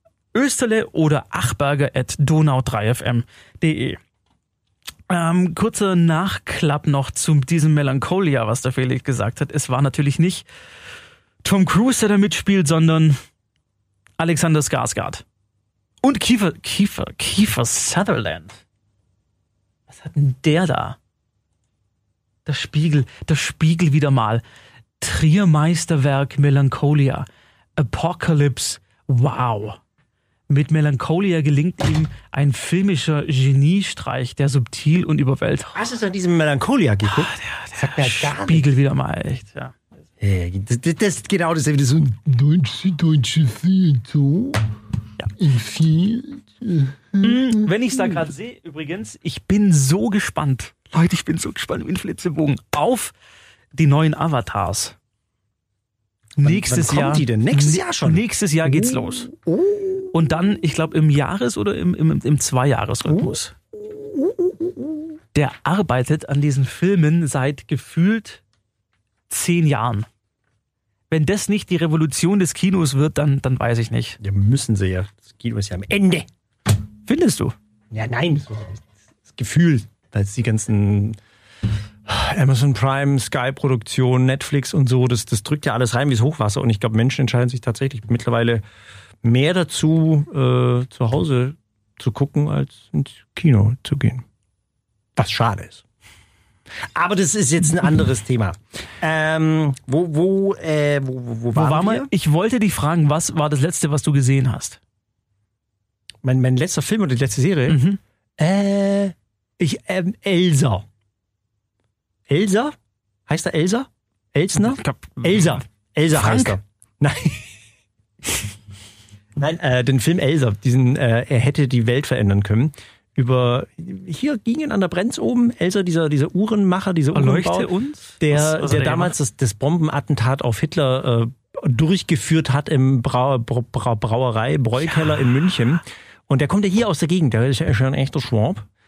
österle oder achberger.donau3fm.de. E. Ähm, kurzer Nachklapp noch zu diesem Melancholia, was der Felix gesagt hat. Es war natürlich nicht Tom Cruise, der da mitspielt, sondern Alexander Skarsgård. Und Kiefer, Kiefer, Kiefer Sutherland. Was hat denn der da? Der Spiegel, der Spiegel wieder mal. Triermeisterwerk Melancholia. Apocalypse. Wow. Mit Melancholia gelingt ihm ein filmischer Geniestreich, der subtil und überwältigt. Hast du es an diesem Melancholia geguckt? Ah, Sagt mir halt gar nichts. Spiegel wieder mal echt, ja. Äh, Das, das, das ist genau das ist wieder so ein deutsche, deutsche Film, so. Ein Film. Wenn ich es Hm. da gerade sehe, übrigens, ich bin so gespannt. Leute, ich bin so gespannt wie ein Flitzebogen auf die neuen Avatars. nächstes wann kommt Jahr. die denn? Nächstes Jahr Hm? schon? Oh. Nächstes Jahr geht's los. Und dann, ich glaube, im Jahres- oder im, im, im Zweijahresrhythmus. Oh. Der arbeitet an diesen Filmen seit gefühlt zehn Jahren. Wenn das nicht die Revolution des Kinos wird, dann, dann weiß ich nicht. Ja, müssen sie ja. Das Kino ist ja am Ende. Findest du? Ja, nein. so Das Gefühl, dass die ganzen Amazon Prime, Sky-Produktion, Netflix und so, das, das drückt ja alles rein wie das Hochwasser. Und ich glaube, Menschen entscheiden sich tatsächlich mittlerweile mehr dazu, äh, zu Hause zu gucken, als ins Kino zu gehen. Was schade ist. Aber das ist jetzt ein anderes Thema. Ähm, wo, wo, äh, wo, wo, wo Wo waren war wir? man? Ich wollte dich fragen, was war das letzte, was du gesehen hast? Mein, mein letzter Film oder die letzte Serie? Mhm. Äh, ich, ähm, Elsa. Elsa? Heißt er Elsa? Elsner? Ich hab, Elsa. Elsa Frank? heißt er. Nein. Nein, äh, den Film Elsa, diesen, äh, er hätte die Welt verändern können. Über, hier gingen an der Brenz oben Elsa, dieser, dieser Uhrenmacher, dieser Uhrenbauer, Erleuchte uns? der, der hat er damals das, das Bombenattentat auf Hitler äh, durchgeführt hat im Brau Bra Bra Brauerei, Bräukeller in München. Und der kommt ja hier aus der Gegend, der ist ja schon ein echter Schwab.